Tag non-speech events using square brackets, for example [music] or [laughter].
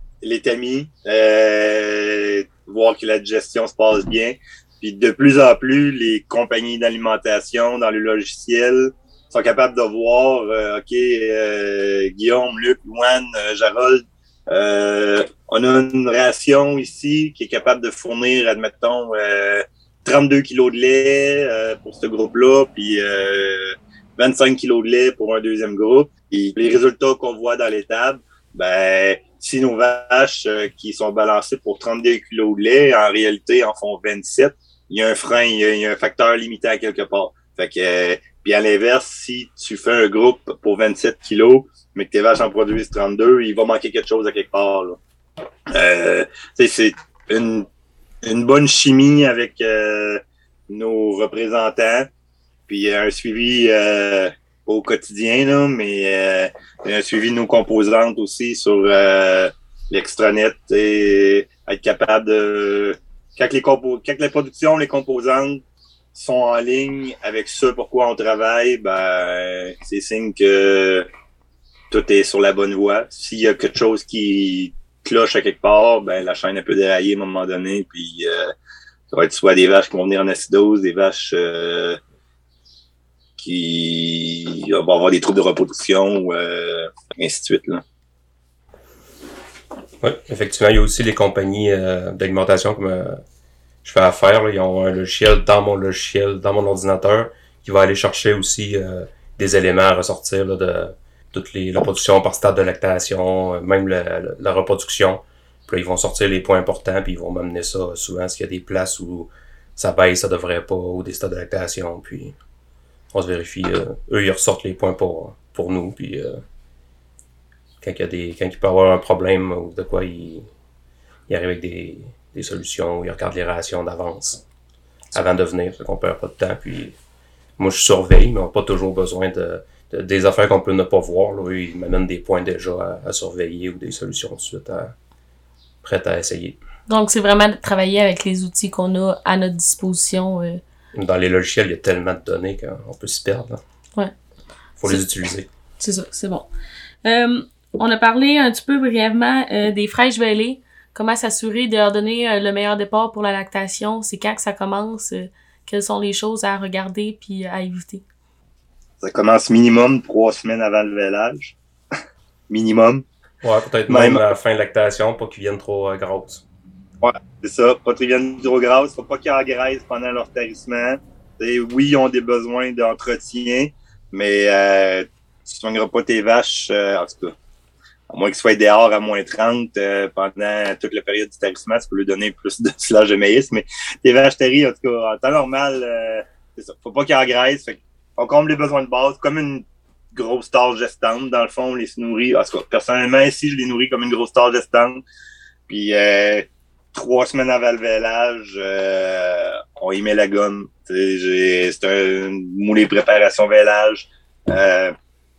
les tamis, euh, voir que la digestion se passe bien. Puis de plus en plus, les compagnies d'alimentation dans le logiciel sont capables de voir, euh, OK, euh, Guillaume, Luc, euh, Jarold, euh, on a une ration ici qui est capable de fournir, admettons, euh, 32 kilos de lait euh, pour ce groupe-là, puis euh, 25 kilos de lait pour un deuxième groupe. Les résultats qu'on voit dans les tables, ben, si nos vaches euh, qui sont balancées pour 32 kilos de lait, en réalité, en font 27, il y a un frein, il y a, un facteur limité à quelque part. Fait que, euh, puis à l'inverse, si tu fais un groupe pour 27 kilos, mais que tes vaches en produisent 32, il va manquer quelque chose à quelque part. Euh, c'est une, une bonne chimie avec euh, nos représentants, puis un suivi euh, au quotidien, là, mais euh, un suivi de nos composantes aussi sur euh, l'extranet et être capable de quand les compo quand les productions, les composantes sont en ligne avec ce pourquoi on travaille, ben c'est signe que tout est sur la bonne voie. S'il y a quelque chose qui cloche à quelque part, ben la chaîne elle peut dérailler à un moment donné, puis euh, ça va être soit des vaches qui vont venir en acidose, des vaches euh, qui vont avoir des troubles de reproduction, euh, ainsi de suite. Là. Oui, effectivement, il y a aussi les compagnies d'alimentation euh, je fais affaire. Là, ils ont un logiciel dans mon logiciel, dans mon ordinateur, qui va aller chercher aussi des éléments à ressortir là, de les, la production par stade de lactation, euh, même la, reproduction. Puis là, ils vont sortir les points importants, puis ils vont m'amener ça souvent s'il y a des places où ça baisse, ça devrait pas, ou des stades de lactation, puis on se vérifie. euh, eux, ils ressortent les points pour, pour nous, puis euh, quand il y a des quand il peut avoir un problème ou de quoi il, il arrive avec des, des solutions, il regarde les rations d'avance avant de venir, fait qu'on perd pas de temps. Puis moi je surveille, mais on n'a pas toujours besoin de, de- des affaires qu'on peut ne pas voir. Là, ils m'amènent des points déjà à, à surveiller ou des solutions de suite à, prêtes à essayer. Donc, c'est vraiment de travailler avec les outils qu'on a à notre disposition. euh. Dans les logiciels, il y a tellement de données qu'on peut s'y perdre. là. Ouais. Faut les utiliser. C'est ça, c'est bon. Euh, on a parlé un petit peu brièvement euh, des fraîches vêlées. Comment s'assurer de leur donner le meilleur départ pour la lactation? C'est quand que ça commence? quelles sont les choses à regarder puis à éviter? Ça commence minimum trois semaines avant le vélage. [laughs] minimum. Ouais, peut-être même, à la fin de lactation, pas qu'ils viennent trop euh, grosses. Ouais, c'est ça. Pas qu'ils viennent trop grosses. Faut pas qu'ils engraissent pendant leur tarissement. oui, ils ont des besoins d'entretien, mais euh, tu ne soigneras pas tes vaches, euh, en tout cas. À moins qu'ils soient dehors à moins 30 euh, pendant toute la période du tarissement, tu peux lui donner plus de [laughs] silage de maïs, mais tes vaches taries, en tout cas, en temps normal, euh, c'est ça. Faut pas qu'ils engraissent. Fait on comble les besoins de base comme une grosse star gestante, dans le fond, les se nourrit. En tout personnellement, ici, je les nourris comme une grosse star gestante. Puis euh, trois semaines avant le vélage, euh, on y met la gomme. C'est un moulé préparation vélage euh,